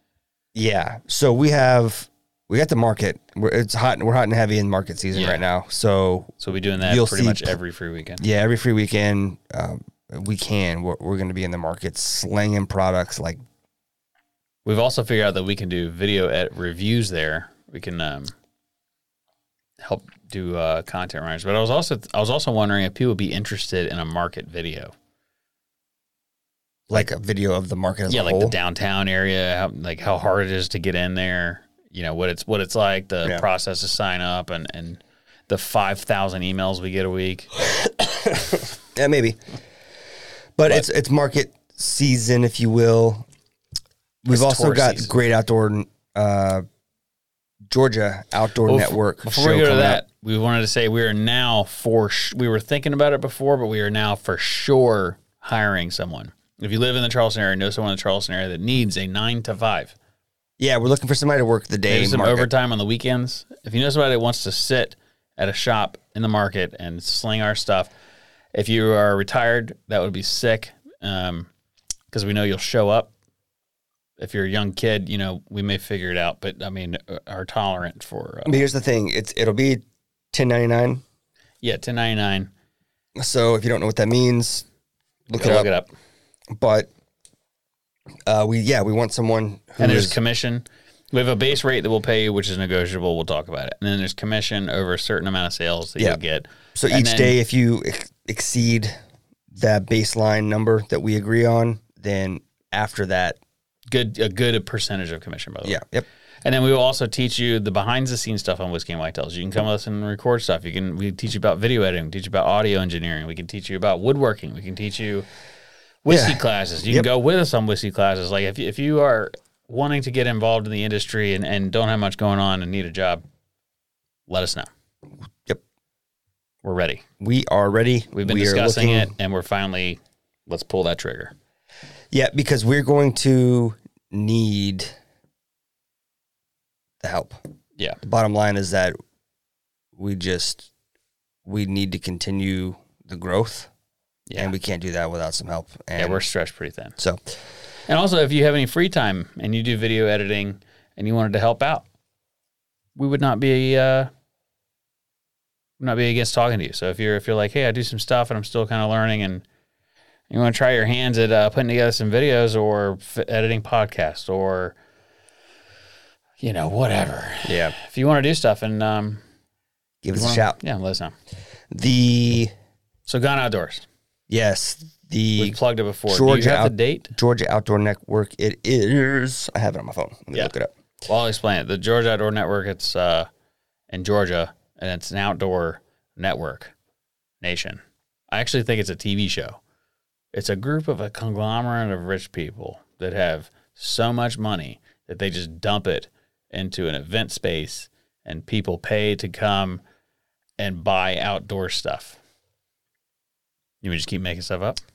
Yeah. So we have we got the market. We're, it's hot. We're hot and heavy in market season Yeah. right now. So so we doing that You'll pretty see much pl- every free weekend. yeah, every free weekend um, we can. We're, we're going to be in the market slanging products like We've also figured out that we can do video at reviews there. We can um, help do uh, content writers. But I was also I was also wondering if people would be interested in a market video. like a video of the market as yeah, a like whole. the downtown area, how, like how hard it is to get in there. You know what it's what it's like, the Yeah. process to sign up, and and the five thousand emails we get a week. yeah, maybe. But, it's it's market season, if you will. We've It's also tour got season. great outdoor uh, Georgia Outdoor Well, f- Network. Before we show go to coming up. that, we wanted to say we are now for sh- we were thinking about it before, but we are now for sure hiring someone. If you live in the Charleston area, know someone in the Charleston area that needs a nine to five, yeah, we're looking for somebody to work the day. maybe some market. overtime on the weekends. If you know somebody that wants to sit at a shop in the market and sling our stuff, if you are retired, that would be sick because we know you'll show up. If you're a young kid, you know we may figure it out, but I mean, uh, are tolerant for But uh, here's the thing: it's it'll be ten ninety nine. yeah, ten ninety nine. So if you don't know what that means, look it Go up. look it up. But uh, we yeah we want someone who And there's is- commission. We have a base rate that we'll pay you, which is negotiable. We'll talk about it. And then there's commission over a certain amount of sales that Yeah. you'll get. so and each then- day if you ex- exceed that baseline number that we agree on, then after that Good, a good percentage of commission, by the yeah way. yep And then we will also teach you the behind the scenes stuff on Whiskey and Whitetails. You can come with us and record stuff. You can we teach you about video editing, teach you about audio engineering, we can teach you about woodworking, we can teach you whiskey Yeah. classes. You Yep. can go with us on whiskey classes. Like if you, if you are wanting to get involved in the industry and, and don't have much going on and need a job, let us know. Yep. We're ready. we are ready. We've been We are discussing looking- it, and we're finally let's pull that trigger. Yeah, because we're going to need the help. Yeah. The bottom line is that we just we need to continue the growth. Yeah, And we can't do that without some help. And yeah, we're stretched pretty thin. so And also, if you have any free time and you do video editing and you wanted to help out, we would not be uh, would not be against talking to you. So if you're if you're like, hey, I do some stuff and I'm still kind of learning, and you want to try your hands at uh, putting together some videos or f- editing podcasts or you know whatever, yeah, if you want to do stuff and um, give you us a wanna- shout. yeah, let us know. The So gone outdoors. yes, We the plugged it before. Do Georgia you have the out- date? Georgia Outdoor Network. It is. I have it on my phone. Let me Yeah. look it up. Well, I'll explain it. The Georgia Outdoor Network. It's uh, in Georgia, and it's an outdoor network nation. I actually think it's a TV show. It's a group of a conglomerate of rich people that have so much money that they just dump it into an event space, and people pay to come and buy outdoor stuff. You would just keep making stuff up.